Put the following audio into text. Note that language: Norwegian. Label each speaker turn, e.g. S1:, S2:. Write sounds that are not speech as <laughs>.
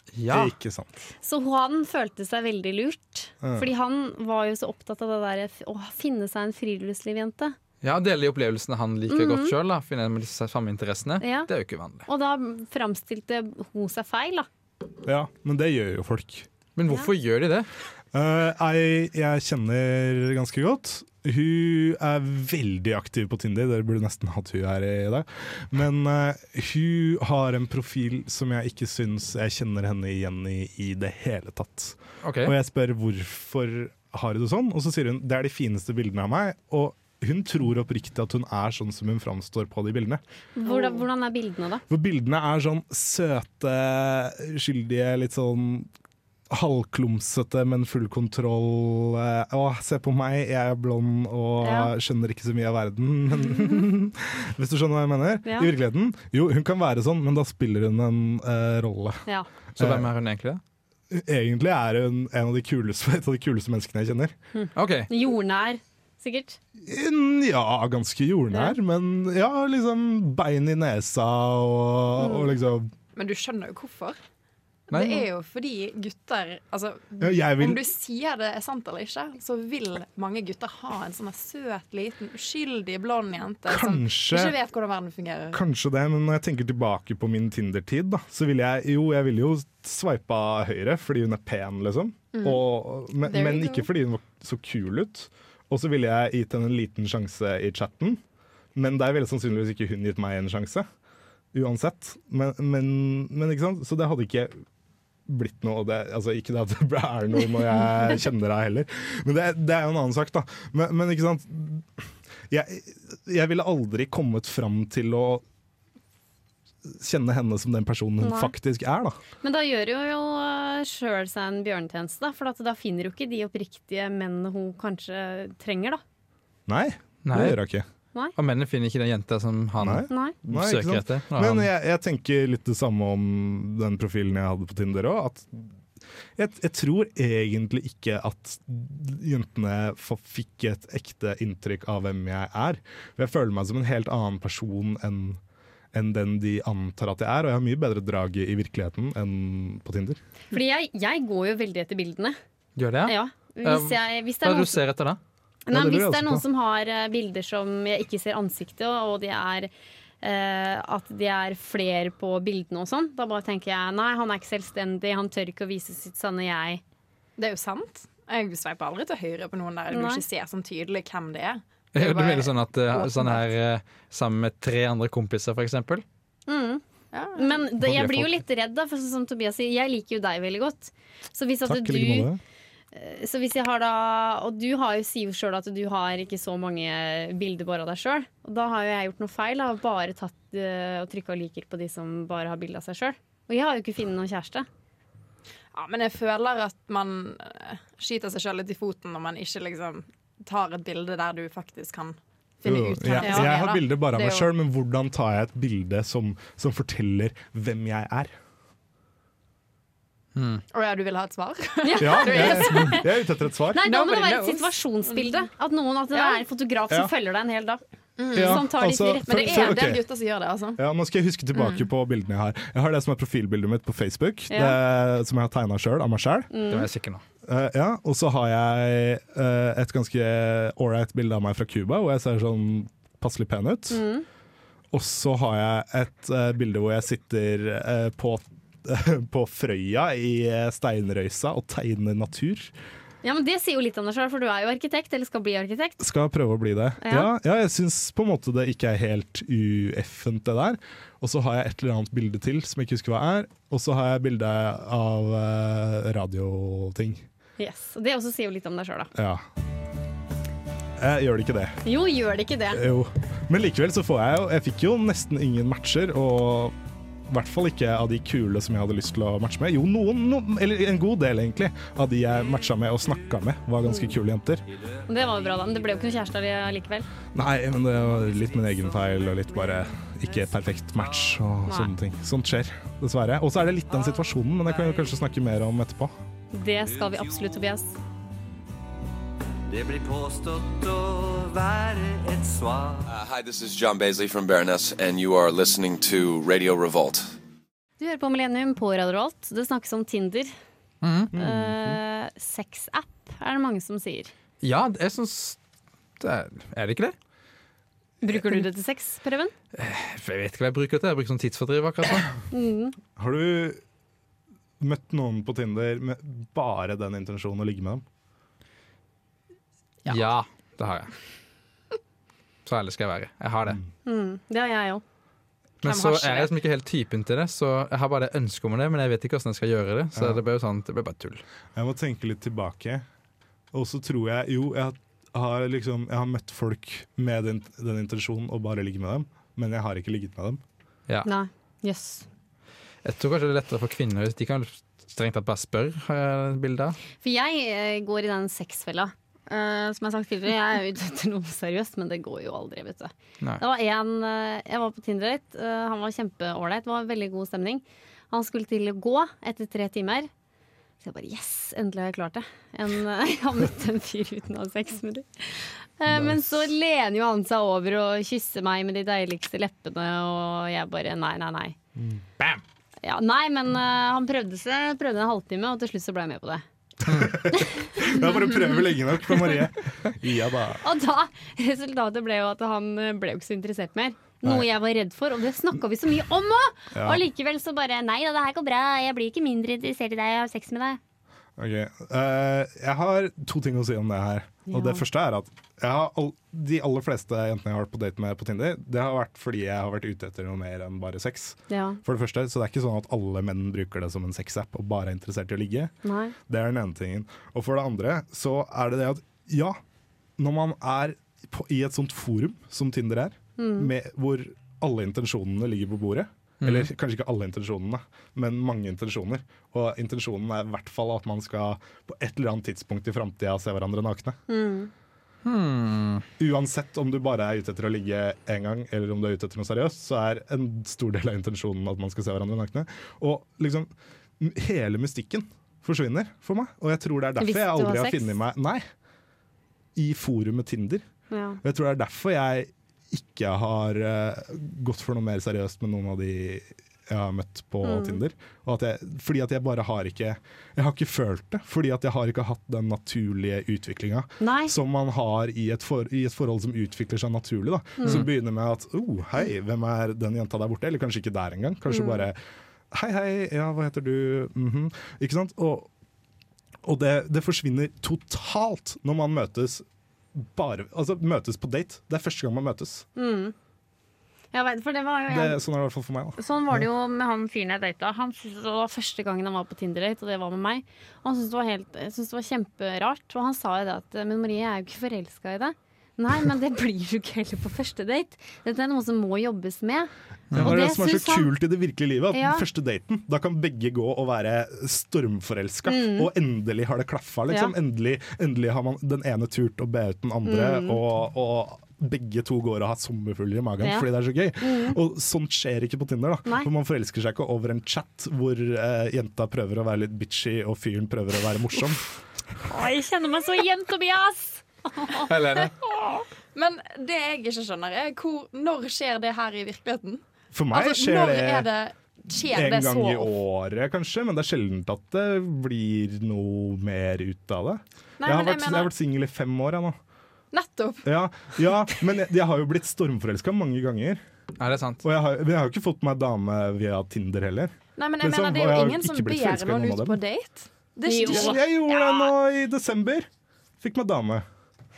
S1: Ja.
S2: Ikke sant.
S3: Så han følte seg veldig lurt.
S2: Ja.
S3: Fordi han var jo så opptatt av det der å finne seg en friluftslivjente.
S1: ja, dele de opplevelsene han liker
S4: Mhm.
S1: godt sjøl, finne en med de samme interessene.
S3: Ja.
S1: Det er jo ikke uvanlig.
S3: Og da framstilte hun seg feil, da.
S2: Ja, men det gjør jo folk.
S1: Men hvorfor gjør de det?
S2: Eh, Ei jeg kjenner ganske godt. Hun er veldig aktiv på Tinder, dere burde nesten hatt hun her i dag. Men eh, hun har en profil som jeg ikke syns jeg kjenner henne igjen i i det hele tatt.
S1: Ok,
S2: Og jeg spør hvorfor har du det sånn, og så sier hun det er de fineste bildene av meg. Og hun tror oppriktig at hun er sånn som hun framstår på de bildene.
S3: Hvordan, hvordan er bildene, da?
S2: For bildene er sånn søte, skyldige, litt sånn halvklumsete, men full kontroll. eh, Å, se på meg, jeg er blond og
S3: Ja.
S2: skjønner ikke så mye av verden. <laughs> Men hvis du skjønner hva jeg mener?
S3: Ja.
S2: I virkeligheten? Jo, hun kan være sånn, men da spiller hun en eh, rolle.
S3: Ja.
S1: Så hvem er hun egentlig? da?
S2: Egentlig er hun en av de kuleste, et av de kuleste menneskene jeg kjenner.
S1: OK.
S3: Jordnær, sikkert.
S2: Mm, Ja, ganske jordnær, men ja, liksom bein i nesa og,
S4: Mm.
S2: og liksom
S4: Men du skjønner jo hvorfor.
S1: Nei,
S4: det er jo fordi gutter altså,
S2: Ja, jeg vil-
S4: Om du sier det er sant eller ikke, så vil mange gutter ha en sånn her søt, liten, uskyldig blond jente
S2: Kanskje.
S4: som sånn, ikke vet hvordan verden fungerer.
S2: Kanskje det, men når jeg tenker tilbake på min Tinder-tid, da, så ville jeg jo, jeg ville jo sveipa høyre fordi hun er pen, liksom. Og, men
S4: Mm. There you
S2: men
S4: go.
S2: ikke fordi hun var så kul ut. Og så ville jeg gitt henne en liten sjanse i chatten, men der ville sannsynligvis ikke hun gitt meg en sjanse. Uansett. Men, men, men ikke sant? Så det hadde ikke blitt noe og det, altså Ikke det at det er noe når jeg kjenner deg heller, men det, det er jo en annen sak, da. Men, men ikke sant jeg, jeg ville aldri kommet fram til å kjenne henne som den personen hun
S3: Nei.
S2: faktisk er, da.
S3: Men da gjør jo, jo sjøl seg en bjørnetjeneste, da, for at da finner jo ikke de oppriktige mennene hun kanskje trenger, da.
S2: Nei,
S1: Nei.
S2: det gjør hun ikke.
S1: Og mennene finner ikke den jenta som han
S2: Nei.
S3: Nei.
S2: Nei, ikke
S1: søker
S2: sant?
S1: etter. når
S2: Men
S1: han-
S2: jeg, jeg tenker litt det samme om den profilen jeg hadde på Tinder òg. At jeg, jeg tror egentlig ikke at jentene fa- fikk et ekte inntrykk av hvem jeg er. For Jeg føler meg som en helt annen person enn enn den de antar at jeg er, og jeg har mye bedre drag i virkeligheten enn på Tinder.
S3: Fordi jeg, jeg går jo veldig etter bildene.
S1: Gjør det?
S3: Ja. Hvis, jeg, hvis det er
S1: Hva er det
S3: noen
S1: du ser etter da?
S3: Nei,
S2: det
S3: men
S2: lurer
S3: hvis
S2: jeg
S3: det er
S2: også
S3: noen
S2: på.
S3: som har eh, bilder som jeg ikke ser ansiktet, og og de er eh, at de er flere på bildene og sånn, da bare tenker jeg nei, han er ikke selvstendig, han tør ikke å vise sitt sanne jeg.
S4: Det er jo sant. Jeg sveiper aldri til høyre på noen der du
S3: Nei.
S4: ikke ser sånn tydelig hvem det er. Det er
S1: Du
S4: jo bare-
S1: mener sånn at eh,
S4: åpenbart.
S1: sånn her eh, sammen med tre andre kompiser, for eksempel?
S4: Ja.
S3: Men det, jeg
S1: Håper jeg
S3: blir jo
S1: får-
S3: litt redd, da, for sånn som Tobias sier, jeg liker jo deg veldig godt. Så hvis, at
S2: Takk, i like
S3: du,
S2: måte.
S3: så hvis jeg har da Og du har jo, sier jo sjøl at du har ikke så mange bilder bare av deg sjøl. Og da har jo jeg gjort noe feil og bare tatt eh, og trykka liker på de som bare har bilde av seg sjøl. Og jeg har jo ikke funnet noen kjæreste.
S4: Ja, men jeg føler at man eh, skyter seg sjøl litt i foten når man ikke liksom tar et bilde der du faktisk kan finne
S2: Jo,
S4: ut hvem
S2: jeg,
S4: det
S3: Ja.
S4: er,
S2: jeg har
S4: da.
S2: bilder bare av
S4: Det er
S2: meg
S4: jo-
S2: sjøl, men hvordan tar jeg et bilde som, som forteller hvem jeg er?
S4: <laughs> Å ja, du vil ha et
S2: <laughs>
S4: svar?
S2: Ja, jeg, jeg er ute etter et svar.
S3: Nei, da må det
S4: Nobody
S3: være et
S4: knows.
S3: situasjonsbilde. At noen, at det
S4: Ja.
S3: er en fotograf
S2: Ja.
S3: som følger deg en hel dag.
S2: Ja,
S3: som tar de
S2: altså,
S3: rette-
S4: Men det
S2: for-
S4: er en
S2: ok.
S4: del gutter som gjør det, altså.
S2: Ja, Nå skal jeg huske tilbake på bildene jeg har. Jeg har det som er profilbildet mitt på Facebook, det, som jeg har tegna sjøl av meg sjøl.
S4: Mm.
S1: Det var jeg sikker nå.
S2: ja. Og så har jeg eh, et ganske ålreit bilde av meg fra Cuba, hvor jeg ser sånn passelig pen ut. Og så har jeg et eh, bilde hvor jeg sitter eh, på <laughs> på Frøya i eh, steinrøysa og tegner natur.
S3: Ja, men Det sier jo litt om deg sjøl, for du er jo arkitekt, eller skal bli arkitekt.
S2: Skal prøve å bli det.
S3: Ja.
S2: Ja, ja, jeg syns på en måte det ikke er helt ueffent, det der. Og så har jeg et eller annet bilde til som jeg ikke husker hva er. Og så har jeg bilde av eh, radioting.
S3: Yes, og Det også sier jo litt om deg sjøl, da.
S2: Ja. Jeg gjør det ikke det.
S3: Jo, gjør det ikke det.
S2: Jo. Men likevel så får jeg jo Jeg fikk jo nesten ingen matcher, og i hvert fall ikke av de kule som jeg hadde lyst til å matche med. Jo, noen, noen eller en god del, egentlig, av de jeg matcha med og snakka med, var ganske kule jenter.
S3: Og Det var jo bra, da. Men det ble jo ikke noen kjæreste allikevel.
S2: Nei, men det var litt min egen feil og litt bare ikke perfekt match og
S3: Nei.
S2: sånne ting. Sånt skjer, dessverre. Og så er det litt den situasjonen, men det kan vi kanskje snakke mer om etterpå.
S3: Det skal vi absolutt, Tobias.
S5: Det blir påstått å være et svar.
S6: Uh, hi, this is John Baisley from Baroness, and you are listening to Radio Revolt.
S3: Du hører på Millennium på Radio Rolt. Det snakkes om Tinder. Eh, Sexapp er det mange som sier.
S1: Ja, jeg syns det er, er det ikke det?
S3: Bruker du det til sex, Preben?
S1: Jeg vet ikke hva jeg bruker til. Jeg bruker sånn tidsfordriv akkurat
S4: <clears throat>
S1: nå.
S2: Har du møtt noen på Tinder med bare den intensjonen å ligge med dem?
S1: Ja. det har jeg. Så ærlig skal jeg være. Jeg har det.
S2: Mm.
S3: Det har jeg òg.
S1: Men
S4: Hvem
S1: så
S4: har
S1: er
S4: ikke
S1: jeg
S4: det?
S1: liksom ikke helt typen til det, så jeg har bare det ønsket om det, men jeg vet ikke hvordan jeg skal gjøre det. Så det ble jo sånn, det ble bare tull.
S2: Jeg må tenke litt tilbake. Og så tror jeg jo jeg har, liksom, jeg har møtt folk med den, den intensjonen å bare ligge med dem, men jeg har ikke ligget med dem.
S1: Ja.
S3: Nei. Jøss.
S1: Jeg tror kanskje det er lettere for kvinner hvis de kan Strengt tatt bare spør, har jeg et bilde av.
S3: For jeg eh, går i den sexfella. Eh, som jeg har sagt tidligere, jeg er ute etter noe seriøst, men det går jo aldri. vet du
S1: Nei.
S3: Det var en, eh, Jeg var på Tinder-date. eh, han var kjempeålreit. Det var veldig god stemning. Han skulle til å gå etter tre timer. Så jeg bare yes, endelig har jeg klart det. En, <laughs> eh, jeg har møtt en fyr uten å ha sex med dem. Eh, Men så lener jo han seg over og kysser meg med de deiligste leppene, og jeg bare nei, nei, nei.
S1: Bam!
S3: Ja, nei, men eh, han prøvde seg, prøvde en halvtime, og til slutt så ble jeg med på det.
S2: Det er bare å prøve lenge nok på <laughs> Marie. Ja da.
S3: Og da, resultatet ble jo at han eh, ble jo ikke så interessert mer. Noe
S2: Nei.
S3: jeg var redd for, og det snakka vi så mye om òg!
S2: Ja.
S3: Og likevel så bare Nei da, det her går bra, jeg blir ikke mindre interessert i deg, jeg har sex med deg.
S2: Ok, eh, Jeg har to ting å si om det her. Og
S3: Ja.
S2: det første er at jeg har all, de aller fleste jentene jeg har vært på date med på Tinder, det har vært fordi jeg har vært ute etter noe mer enn bare sex.
S3: Ja,
S2: For det første, Så det er ikke sånn at alle menn bruker det som en sexapp og bare er interessert i å ligge.
S3: nei.
S2: Det er den ene tingen. Og for det andre så er det det at ja, når man er på, i et sånt forum som Tinder er,
S3: Mm.
S2: med, hvor alle intensjonene ligger på bordet, eller kanskje ikke alle intensjonene, men mange intensjoner. Og intensjonen er i hvert fall at man skal på et eller annet tidspunkt i framtida se hverandre nakne.
S3: Mm.
S2: Uansett om du bare er ute etter å ligge én gang, eller om du er ute etter noe seriøst, så er en stor del av intensjonen at man skal se hverandre nakne. Og liksom, m- hele mystikken forsvinner for meg, og jeg tror det er
S3: Hvis
S2: derfor
S3: du
S2: jeg
S3: har
S2: aldri har
S3: sex?
S2: funnet meg Nei, i forumet Tinder.
S3: Ja.
S2: Og jeg tror det er derfor jeg ikke har eh, gått for noe mer seriøst med noen av de jeg har møtt på
S3: Mm.
S2: Tinder. Og at jeg, fordi at jeg bare har ikke Jeg har ikke følt det. Fordi at jeg har ikke hatt den naturlige utviklinga
S3: Nei.
S2: som man har i et, for, i et forhold som utvikler seg naturlig. Da.
S3: Mm.
S2: Som begynner med at oh, 'hei, hvem er den jenta der borte?' Eller kanskje ikke der engang. Kanskje
S3: Mm.
S2: bare 'hei, hei, ja, hva heter du?' Mhm. Ikke sant? Og, og det, det forsvinner totalt når man møtes bare, altså møtes på date. Det er første gang man møtes.
S3: Jeg vet, for det var jo
S2: Det,
S3: en,
S2: sånn er det i hvert fall for meg. Da.
S3: Sånn var det jo med han fyren jeg data. Han syntes det var første gangen han var på Tinder-date, og det var med meg. Og han syntes det var, helt, syntes det var kjemperart. Og han sa jo det at Men Marie, jeg er jo ikke forelska i deg. Nei, men det blir du ikke heller på første date. Dette er noe som må jobbes med.
S2: Det
S3: Og
S2: er det
S3: det
S2: som er
S3: synes
S2: så
S3: han-
S2: kult i det virkelige livet. At
S3: Ja.
S2: den første daten, da kan begge gå og være stormforelska. Og endelig har det klaffa, liksom.
S3: Ja.
S2: Endelig, endelig har man den ene turt å be ut den andre. Og, og begge to går og har sommerfugler i magen
S3: Ja.
S2: fordi det er så gøy. Og sånt skjer ikke på Tinder. da
S3: Nei.
S2: For Man forelsker seg ikke over en chat hvor eh, jenta prøver å være litt bitchy og fyren prøver å være morsom.
S3: Å, jeg kjenner meg så igjen, Tobias!
S1: Helene?
S4: Men det jeg ikke skjønner, er hvor, når skjer det her i virkeligheten?
S2: For meg
S4: Altså,
S2: skjer
S4: når er
S2: det
S4: det Skjer det
S2: en gang
S4: så
S2: i
S4: ofte?
S2: året, kanskje, men det er sjelden at det blir noe mer ut av det.
S4: Nei,
S2: jeg har
S4: men
S2: vært,
S4: jeg
S2: jeg
S4: mener-
S2: har vært singel i fem år jeg, nå.
S4: Nettopp.
S2: Ja, ja men jeg, jeg har jo blitt stormforelska mange ganger.
S1: Er det sant?
S2: Og jeg har, men jeg har jo ikke fått meg dame via Tinder heller.
S4: Nei, men jeg
S2: Men så
S4: mener, det
S2: har
S4: er
S2: jeg
S4: jo
S2: jo
S4: ingen som
S2: ikke blitt
S4: ber
S2: forelsket i
S4: noen
S2: noen
S4: ut
S2: av
S4: på
S2: dem.
S4: date. Det er
S3: Jo.
S4: ikke,
S2: Jeg gjorde det nå i desember. Fikk meg dame.